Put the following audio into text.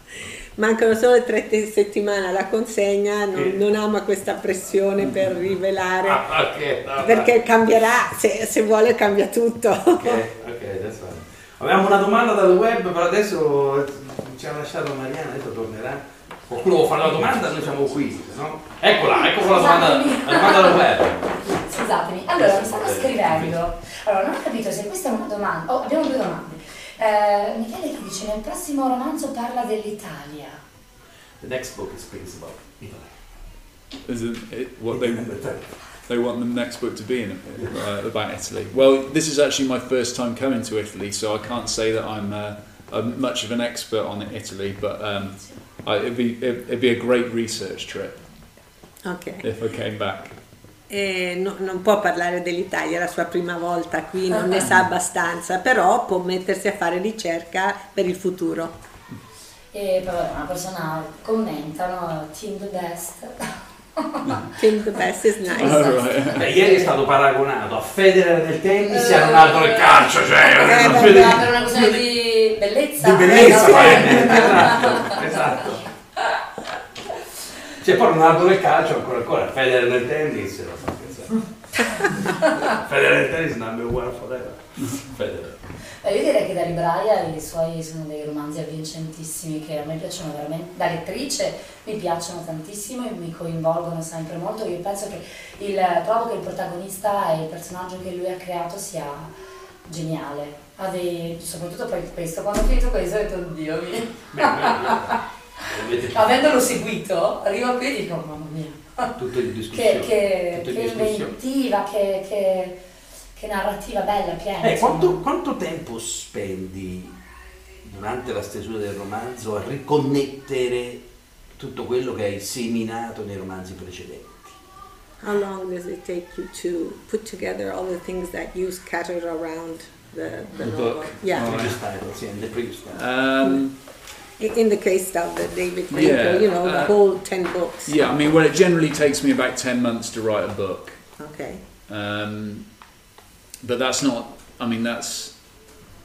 Mancano solo tre settimane alla consegna, non, Eh. non ama questa pressione per rivelare, ah, ok, no, perché cambierà, se, se vuole cambia tutto. Ok, ok, that's fine. Avevamo una domanda dal web, però adesso ci ha lasciato Mariana, adesso tornerà. Qualcuno vuole fare la domanda? Noi siamo qui, no? Eccola, ecco la domanda, la domanda dal web. Scusatemi, allora mi stanno scrivendo. Allora, non ho capito se questa è una domanda. Oh, abbiamo due domande. Eh, Michele che dice: nel prossimo romanzo parla dell'Italia. The next book is speaks about Italy. Is it, it, what they they want the next book to be in uh, about Italy? Well, this is actually my first time coming to Italy, so I can't say that I'm, uh, I'm much of an expert on Italy, but um, I, it'd be it'd, it'd be a great research trip Ok. if I came back. E no- non può parlare dell'Italia, è la sua prima volta qui, non ne sa abbastanza, però può mettersi a fare ricerca per il futuro. E una persona commenta, no? Team the best. Think the best is nice. Right. Beh, ieri è stato paragonato a Federer nel tennis e a Ronaldo nel calcio, cioè Eh, una beh, per una questione di bellezza. di bellezza, eh, no? esatto, esatto. C'è poi Ronaldo nel calcio, ancora ancora, Federer nel tennis, lo so che. Federer nel tennis number one forever. Federer. Eh, Io direi che da libraia i suoi sono dei romanzi avvincentissimi che a me piacciono veramente, da lettrice mi piacciono tantissimo e mi coinvolgono sempre molto. Io penso che il, trovo che il protagonista e il personaggio che lui ha creato sia geniale. Dei, soprattutto poi questo, quando ho finito questo ho detto oddio mi... Avete Avendolo seguito, arrivo qui e dico mamma mia. tutto in discussione. Che, che, che inventiva, che, che, che narrativa bella, piena. Eh, quanto, quanto tempo spendi durante la stesura del romanzo a riconnettere tutto quello che hai seminato nei romanzi precedenti? How long does it take you to put together all the things that you scattered around the, the The book. Yeah. Oh, Previous titles, yeah, the previous titles. Um, In in the case of the David Yeah, Fincher, you know, the uh, whole 10 books. yeah, I mean, well, it generally takes me about ten months to write a book. Okay. Um, but that's not. I mean, that's